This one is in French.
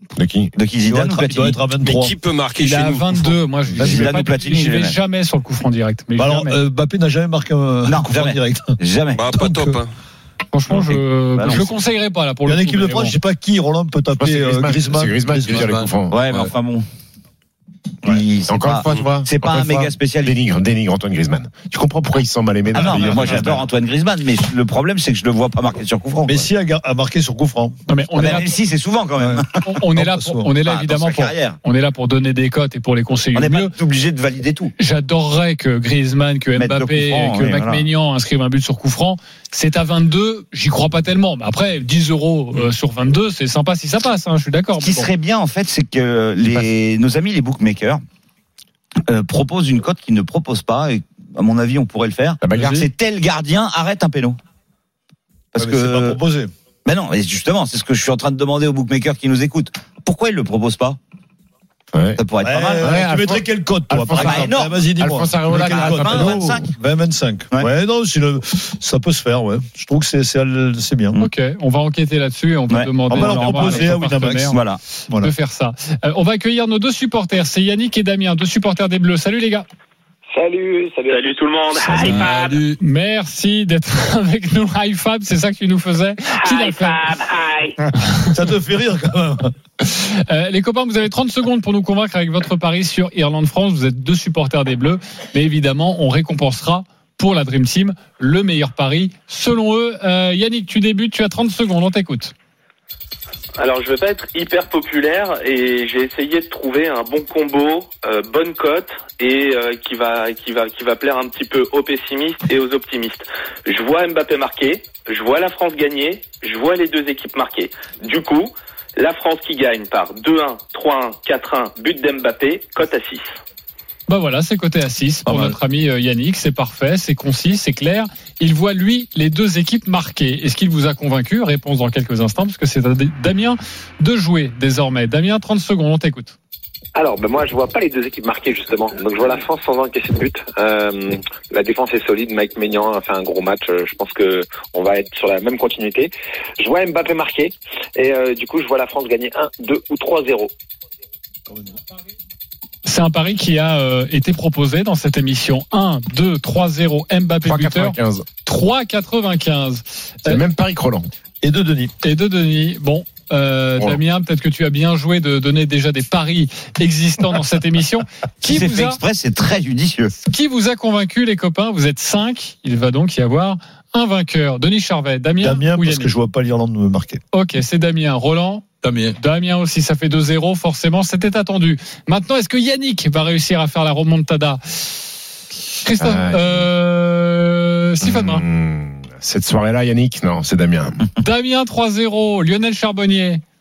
De qui De Il doit, Zidane ou être, il doit Platini être à Mais 23. qui peut marquer Il est chez à nous 22. Moi, je Vas-y, je vais, Zidane pas- ou Platini, je je les vais mets. jamais sur le coup franc direct. Mais Bah alors, jamais. euh, Mbappé n'a jamais marqué un Non, coup franc jamais. direct. Jamais. Bah, pas Donc, top. hein. Franchement, je Bah non, je le c'est- conseillerais pas là pour Pour le coup, l'équipe de mais France, bon. je sais pas qui Roland peut Moi, taper c'est euh, Griezmann. C'est Griezmann qui tire Griezmann. les coups francs. Ouais, mais Ouais. enfin bon. Ouais. Il- c'est Encore pas- une fois, tu vois. C'est pas encore un une fois, méga spécialiste. Dénigre, dénigre Antoine Griezmann. Tu comprends pourquoi il se sent mal aimé dans Ah la non, Ligue mais moi Antoine j'adore Griezmann. Antoine Griezmann, mais le problème c'est que je le vois pas marquer sur coup franc. quoi. Messi a, ga- a marqué sur coup franc. Non, mais on Ah est bah, là. même si c'est souvent quand même. on- On est Non, là. pas pour- souvent. On est là Enfin, bah, dans évidemment sa pour. carrière. On est là pour donner des cotes et pour les conseiller On au n'est mieux. pas obligé de valider tout. J'adorerais que Griezmann, que Mettre le Mbappé, coup franc, que oui, McMaignan inscrivent un but sur coup franc. C'est à 22, j'y crois pas tellement. Mais après, 10 euros euh, sur 22, c'est sympa si ça passe, hein, je suis d'accord. Ce qui Mais bon. serait bien en fait, c'est que les, nos amis les bookmakers euh, proposent une cote qu'ils ne proposent pas. Et à mon avis, on pourrait le faire. La bagarre. C'est tel gardien arrête un péno. Parce Ah, Ouais, Ah, mais c'est pas que proposé. ben non, et justement, c'est ce que je suis en train de demander aux bookmakers qui nous écoutent. Pourquoi ils le proposent pas Ouais. Ça pourrait être pas mal. Ouais, tu Alphonse- mettrais quel code toi Alphonse par Areola. exemple Ouais, bah, Vas-y, dis-moi. Alphonse Areola, Tu mets quel Alphonse code Areola, Non, 25. 20, 25. Ouais. Ouais, non, si le- ça peut se faire, ouais. Je trouve que c'est- c'est c'est bien. Ok, on va enquêter là-dessus et on va Ouais. demander On va leur à proposer notre à Winamax. partenaire hein. Voilà. de faire ça. Euh, on va accueillir nos deux supporters, c'est Yannick et Damien, deux supporters des Bleus. Salut les gars. Salut, salut. Salut tout le monde. Hi Fab. Salut. Merci d'être avec nous. Hi Fab, c'est ça que tu nous faisais. Qui l'a Hi fait Fab. Hi. Ça te fait rire quand même. Euh, les copains, vous avez 30 secondes pour nous convaincre avec votre pari sur Irlande-France. Vous êtes deux supporters des Bleus, mais évidemment, on récompensera pour la Dream Team le meilleur pari selon eux. Euh, Yannick, tu débutes, tu as 30 secondes, on t'écoute. Alors je vais pas être hyper populaire et j'ai essayé de trouver un bon combo, euh, bonne cote et euh, qui va qui va qui va plaire un petit peu aux pessimistes et aux optimistes. Je vois Mbappé marquer, je vois la France gagner, je vois les deux équipes marquer. Du coup, la France qui gagne par 2-1, 3-1, 4-1, but d'Mbappé, cote à 6. Bah voilà, c'est côté à 6 pour notre ami euh, Yannick. C'est parfait, c'est concis, c'est clair. Il voit, lui, les deux équipes marquées. Est-ce qu'il vous a convaincu Réponse dans quelques instants, parce que c'est à D- Damien de jouer désormais. Damien, 30 secondes, on t'écoute. Alors, ben moi, je vois pas les deux équipes marquées justement. Donc, je vois la France sans encaisser de but. Euh, la défense est solide. Mike Maignan a fait un gros match. Euh, Je pense que on va être sur la même continuité. Je vois Mbappé marqué. Et euh, du coup, je vois la France gagner 1, 2 ou 3-0. C'est un pari qui a euh, été proposé dans cette émission. 1, 2, 3, 0, Mbappé buteur. 3,95. 3,95. C'est le même pari que Roland. Et de Denis. Et de Denis. Bon. euh, Voilà. Damien, peut-être que tu as bien joué de donner déjà des paris existants dans cette émission. Si c'est vous fait a- exprès, c'est très judicieux. Qui vous a convaincu, les copains Vous êtes 5. Il va donc y avoir un vainqueur. Denis Charvet, Damien, Damien, ou parce Yannick que je vois pas l'Irlande me marquer. Ok, c'est Damien. Roland Damien. Damien aussi, ça fait 2-0. Forcément, c'était attendu. Maintenant, est-ce que Yannick va réussir à faire la remontada Christophe, Ah, euh, hmm. Stéphane Brun. Cette soirée-là, Yannick Non, c'est Damien. Mmh. Damien 3-0. Lionel Charbonnier.